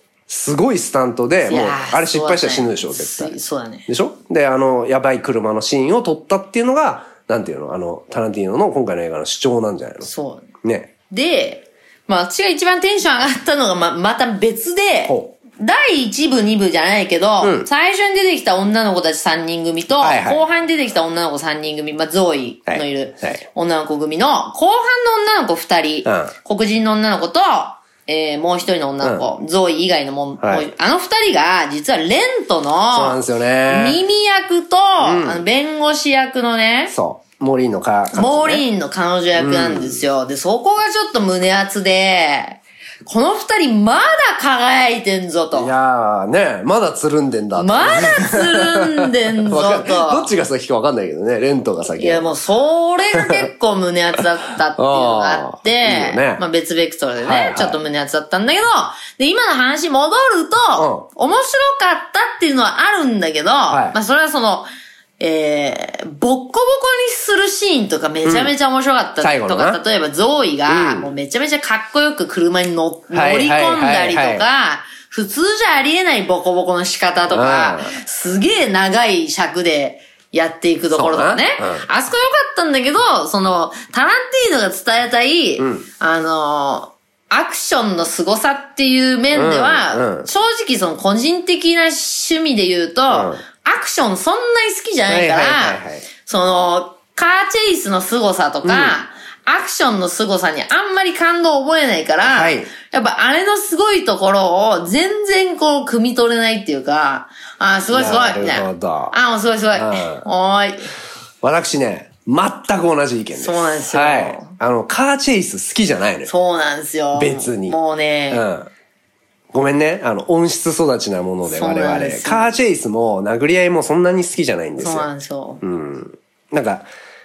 すごいスタントで、いもうやー、あれ失敗したら死ぬでしょ、絶対。そうだね。でしょで、あの、やばい車のシーンを撮ったっていうのが、なんていうのあの、タランティーノの今回の映画の主張なんじゃないのそうだね。ね。で、まあ私が一番テンション上がったのがま、また別でほ、第1部、2部じゃないけど、うん最初に出てきた女の子たち3人組と、はいはい後半に出てきた女の子3人組、まあ、ゾーイのいるはいはい女の子組の、後半の女の子2人、うん黒人の女の子と、えー、もう一人の女の子、ゾーイ以外のもん、はいもうあの二人が、実はレントそうなんのです、よね。耳役と、あの弁護士役のね、そう。モーリーのか、モーリー。ーンの彼女役なんですよ。で、そこがちょっと胸熱で、この二人まだ輝いてんぞと。いまやー、ね、まだつるんでんだって。だつるんでんぞわかんどっと。ちが先かわかんないけどね。レントが先。いや、もう、それが結構胸熱だったっていうのがあって、 あーいいよねまあ別ベクトルでね、はいはいちょっと胸熱だったんだけど、で、今の話戻ると、面白かったっていうのはあるんだけど、いまあそれはその、ええー、ボッコボコにするシーンとかめちゃめちゃ面白かった、最後とのか、な例えばゾーイが、うんもうめちゃめちゃかっこよく車に乗はい乗り込んだりとか、はいはい普通じゃありえないボコボコの仕方とか、うすげえ長い尺でやっていくところとかね。そうだなうんあそこ良かったんだけど、その、タランティーノが伝えたい、んあの、アクションの凄さっていう面では、うんうん正直その個人的な趣味で言うと、アクションそんなに好きじゃないから、はいはいはいはいその、カーチェイスの凄さとか、アクションの凄さにあんまり感動を覚えないから、はいやっぱあれのすごいところを全然こう、汲み取れないっていうか、あーすごいすごい、みたいなな。るほどあーもうすごいすごい。うんおーい。私ね、全く同じ意見です。そうなんですよはい。あの、カーチェイス好きじゃないのよ。そうなんですよ。別にもうね、うん。ごめんね。あの、音質育ちなもので、そう我なんで々。すよカーチェイスも殴り合いもそんなに好きじゃないんですそうよ。なんですよ。なんか、